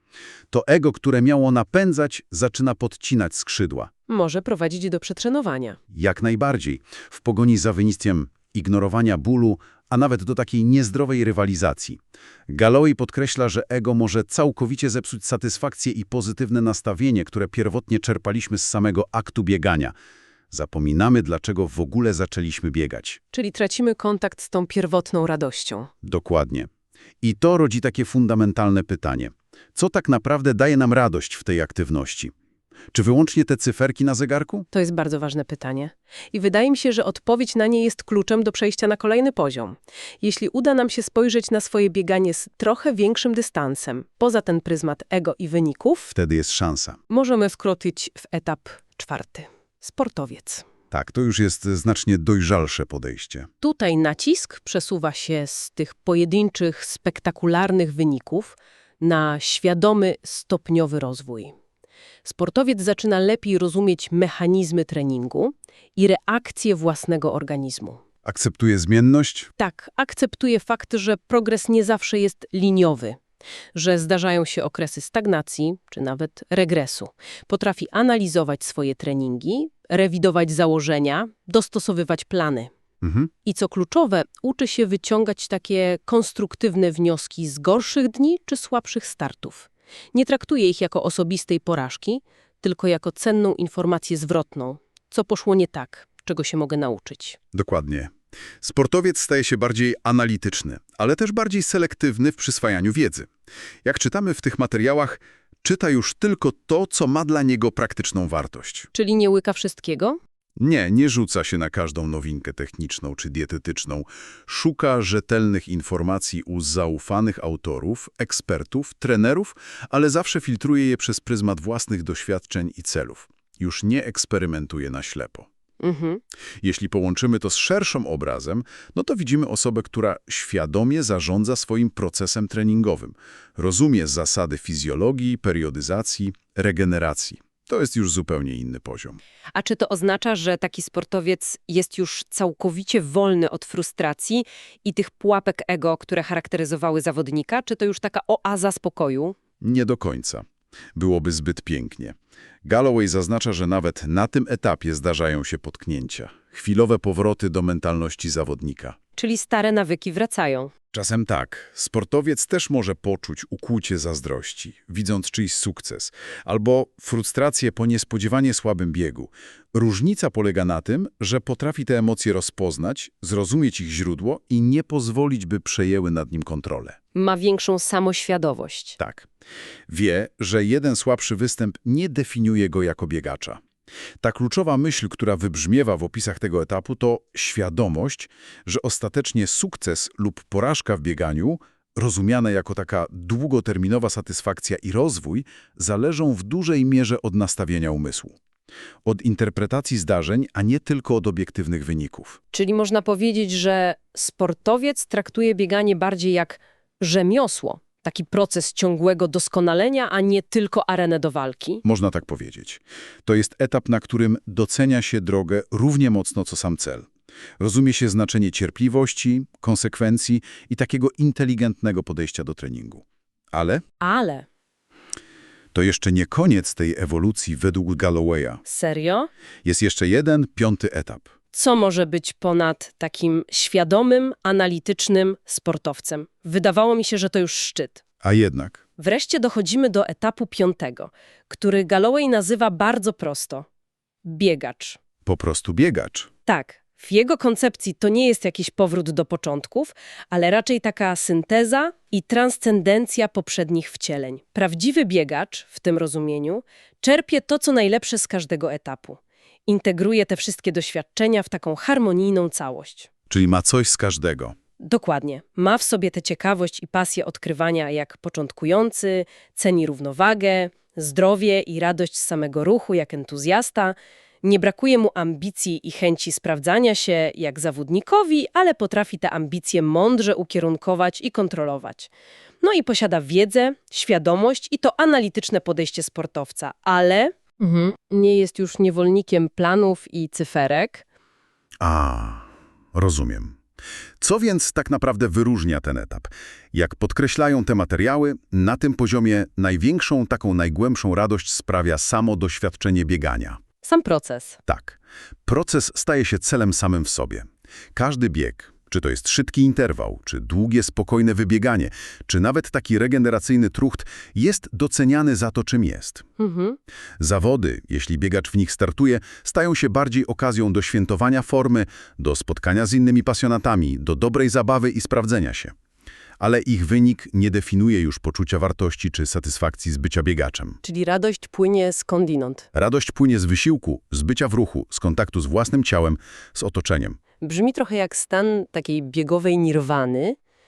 To ego, które miało napędzać, zaczyna podcinać skrzydła. Może prowadzić do przetrzenowania. Jak najbardziej. W pogoni za wynictwem ignorowania bólu, a nawet do takiej niezdrowej rywalizacji. Galloway podkreśla, że ego może całkowicie zepsuć satysfakcję i pozytywne nastawienie, które pierwotnie czerpaliśmy z samego aktu biegania. Zapominamy, dlaczego w ogóle zaczęliśmy biegać. Czyli tracimy kontakt z tą pierwotną radością. Dokładnie. I to rodzi takie fundamentalne pytanie. Co tak naprawdę daje nam radość w tej aktywności? Czy wyłącznie te cyferki na zegarku? To jest bardzo ważne pytanie. I wydaje mi się, że odpowiedź na nie jest kluczem do przejścia na kolejny poziom. Jeśli uda nam się spojrzeć na swoje bieganie z trochę większym dystansem, poza ten pryzmat ego i wyników, Wtedy jest szansa. możemy wkroczyć w etap czwarty. Sportowiec. Tak, to już jest znacznie dojrzalsze podejście. Tutaj nacisk przesuwa się z tych pojedynczych, spektakularnych wyników na świadomy, stopniowy rozwój. Sportowiec zaczyna lepiej rozumieć mechanizmy treningu i reakcje własnego organizmu. Akceptuje zmienność? Tak, akceptuje fakt, że progres nie zawsze jest liniowy, że zdarzają się okresy stagnacji czy nawet regresu. Potrafi analizować swoje treningi, rewidować założenia, dostosowywać plany. Mhm. I co kluczowe, uczy się wyciągać takie konstruktywne wnioski z gorszych dni czy słabszych startów. Nie traktuje ich jako osobistej porażki, tylko jako cenną informację zwrotną. Co poszło nie tak, czego się mogę nauczyć. Dokładnie. Sportowiec staje się bardziej analityczny, ale też bardziej selektywny w przyswajaniu wiedzy. Jak czytamy w tych materiałach, czyta już tylko to, co ma dla niego praktyczną wartość. Czyli nie łyka wszystkiego? Nie, nie rzuca się na każdą nowinkę techniczną czy dietetyczną. Szuka rzetelnych informacji u zaufanych autorów, ekspertów, trenerów, ale zawsze filtruje je przez pryzmat własnych doświadczeń i celów. Już nie eksperymentuje na ślepo. Mhm. Jeśli połączymy to z szerszym obrazem, no to widzimy osobę, która świadomie zarządza swoim procesem treningowym. Rozumie zasady fizjologii, periodyzacji, regeneracji. To jest już zupełnie inny poziom. A czy to oznacza, że taki sportowiec jest już całkowicie wolny od frustracji i tych pułapek ego, które charakteryzowały zawodnika? Czy to już taka oaza spokoju? Nie do końca. Byłoby zbyt pięknie. Galloway zaznacza, że nawet na tym etapie zdarzają się potknięcia. chwilowe powroty do mentalności zawodnika. Czyli stare nawyki wracają. Czasem tak. Sportowiec też może poczuć ukłucie zazdrości, widząc czyjś sukces, albo frustrację po niespodziewanie słabym biegu. Różnica polega na tym, że potrafi te emocje rozpoznać, zrozumieć ich źródło i nie pozwolić, by przejęły nad nim kontrolę. Ma większą samoświadomość. Tak. Wie, że jeden słabszy występ nie definiuje go jako biegacza. Ta kluczowa myśl, która wybrzmiewa w opisach tego etapu, to świadomość, że ostatecznie sukces lub porażka w bieganiu, rozumiane jako taka długoterminowa satysfakcja i rozwój, zależą w dużej mierze od nastawienia umysłu. Od interpretacji zdarzeń, a nie tylko od obiektywnych wyników. Czyli można powiedzieć, że sportowiec traktuje bieganie bardziej jak rzemiosło, taki proces ciągłego doskonalenia, a nie tylko arenę do walki. Można tak powiedzieć. To jest etap, na którym docenia się drogę równie mocno co sam cel. Rozumie się znaczenie cierpliwości, konsekwencji i takiego inteligentnego podejścia do treningu. Ale Ale to jeszcze nie koniec tej ewolucji według Gallowaya. serio? Jest jeszcze jeden, piąty etap. Co może być ponad takim świadomym, analitycznym sportowcem? Wydawało mi się, że to już szczyt. A jednak, Wreszcie dochodzimy do etapu piątego, który Galloway nazywa bardzo prosto – biegacz. po prostu biegacz. Tak, w jego koncepcji to nie jest jakiś powrót do początków, ale raczej taka synteza i transcendencja poprzednich wcieleń. Prawdziwy biegacz, w tym rozumieniu, czerpie to, co najlepsze z każdego etapu. Integruje te wszystkie doświadczenia w taką harmonijną całość. Czyli ma coś z każdego. Dokładnie. Ma w sobie tę ciekawość i pasję odkrywania jak początkujący, ceni równowagę, zdrowie i radość z samego ruchu jak entuzjasta. Nie brakuje mu ambicji i chęci sprawdzania się jak zawodnikowi, ale potrafi te ambicje mądrze ukierunkować i kontrolować. No i posiada wiedzę, świadomość i to analityczne podejście sportowca, ale nie jest już niewolnikiem planów i cyferek. A, rozumiem. Co więc tak naprawdę wyróżnia ten etap? Jak podkreślają te materiały, na tym poziomie największą, taką najgłębszą radość sprawia samo doświadczenie biegania. Sam proces. Tak, proces staje się celem samym w sobie. Każdy bieg, czy to jest szybki interwał, czy długie, spokojne wybieganie, czy nawet taki regeneracyjny trucht, jest doceniany za to, czym jest. Mhm. Zawody, jeśli biegacz w nich startuje, stają się bardziej okazją do świętowania formy, do spotkania z innymi pasjonatami, do dobrej zabawy i sprawdzenia się. Ale ich wynik nie definiuje już poczucia wartości czy satysfakcji z bycia biegaczem. Czyli radość płynie skądinąd. Radość płynie z wysiłku, z bycia w ruchu, z kontaktu z własnym ciałem, z otoczeniem. Brzmi trochę jak stan takiej biegowej nirwany.